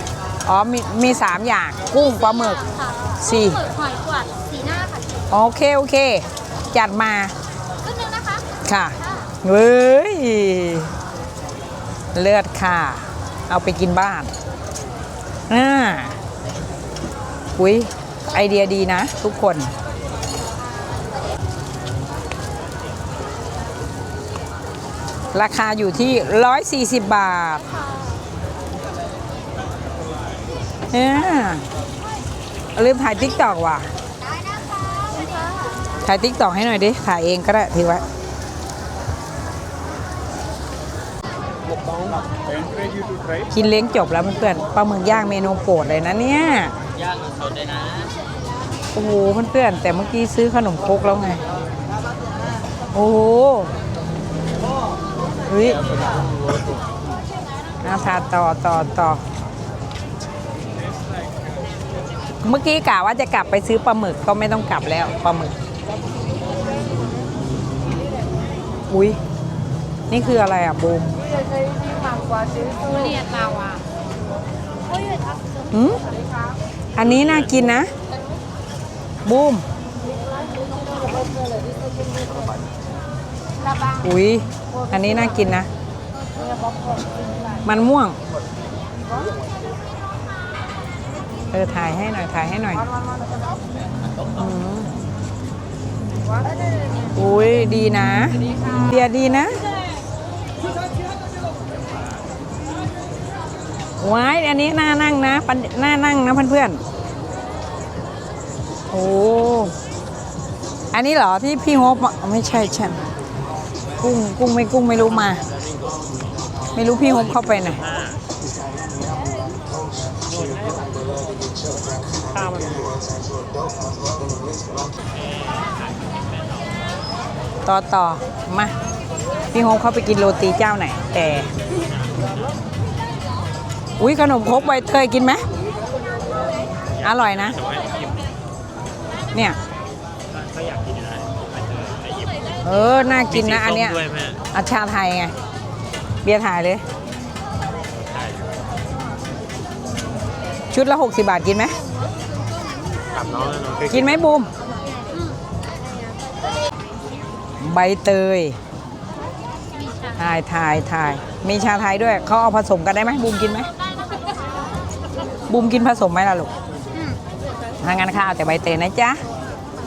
อ๋อมีมีสามอย่างกุ้งปลาหมึก ค่ะสี่ หมึกหอยกวาดสีหน้าค่ะโอเคโอเค จัดมาครึ่งนึงนะคะค่ะเว้ย เลือดค่ะ เอาไปกินบ้านอ่า อุ้ยไอเดียดีนะ ทุกคน ราคาอยู่ที่ 140 บาทเนี่ยลืมถ่ายติ๊กตอกว่ะ ถ่ายติ๊กตอกให้หน่อยดิ ถ่ายเองก็ได้ถือไว้ กินเล้งจบแล้วเพื่อนๆปลาหมึกย่างเมนูโปรดเลยนะเนี่ยย่างสดเลยนะโอ้โหเพื่อนๆแต่เมื่อกี้ซื้อขนมครกแล้วไง โอ้โหเฮ้ยอาทาต่อต่อต่อเมื่อกี้กะว่าจะกลับไปซื้อปลาหมึกก็ไม่ต้องกลับแล้วปลาหมึก อุ้ยนี่คืออะไรอะบูม เรียกเราอะโอ้ยครับหืมอันนี้น่ากินนะ บูมอุ้ยอันนี้น่ากินนะ มันม่วง เออ ถ่ายให้หน่อย ถ่ายให้หน่อยอืมอุ้ยดีนะเดียดีนะ ว้ายอันนี้น่านั่งนะปันน่านั่งนะเพื่อนๆโอ้อันนี้เหรอที่พี่โฮปไม่ใช่ใช่กุ้งกุ้งไม่กุ้งไม่รู้มา ไม่รู้พี่โฮเข้าไปไหนต่อต่อมา พี่โฮเข้าไปกินโรตีเจ้าไหนแต่ อุ้ยขนมครกใบเตยกินไหมอร่อยนะ เนี่ยก็อยากกินอะไรไปเจอไอหยิบเออ น่ากินนะอันเนี้ยมีสีส้มด้วยแม่อาชาไทยไง เบียร์ถ่ายเลยใช่ชุดละ 60 บาทกินไหมกับน้องน้องเคยกินไหมบูม ใบเตยถ่ายถ่ายถ่ายมีชาไทยด้วย เขาเอาผสมกันได้ไหมบูมกินไหม บูมกินผสมไหมล่ะลูกทางงานข้าวแต่ใบเตยนะจ๊ะ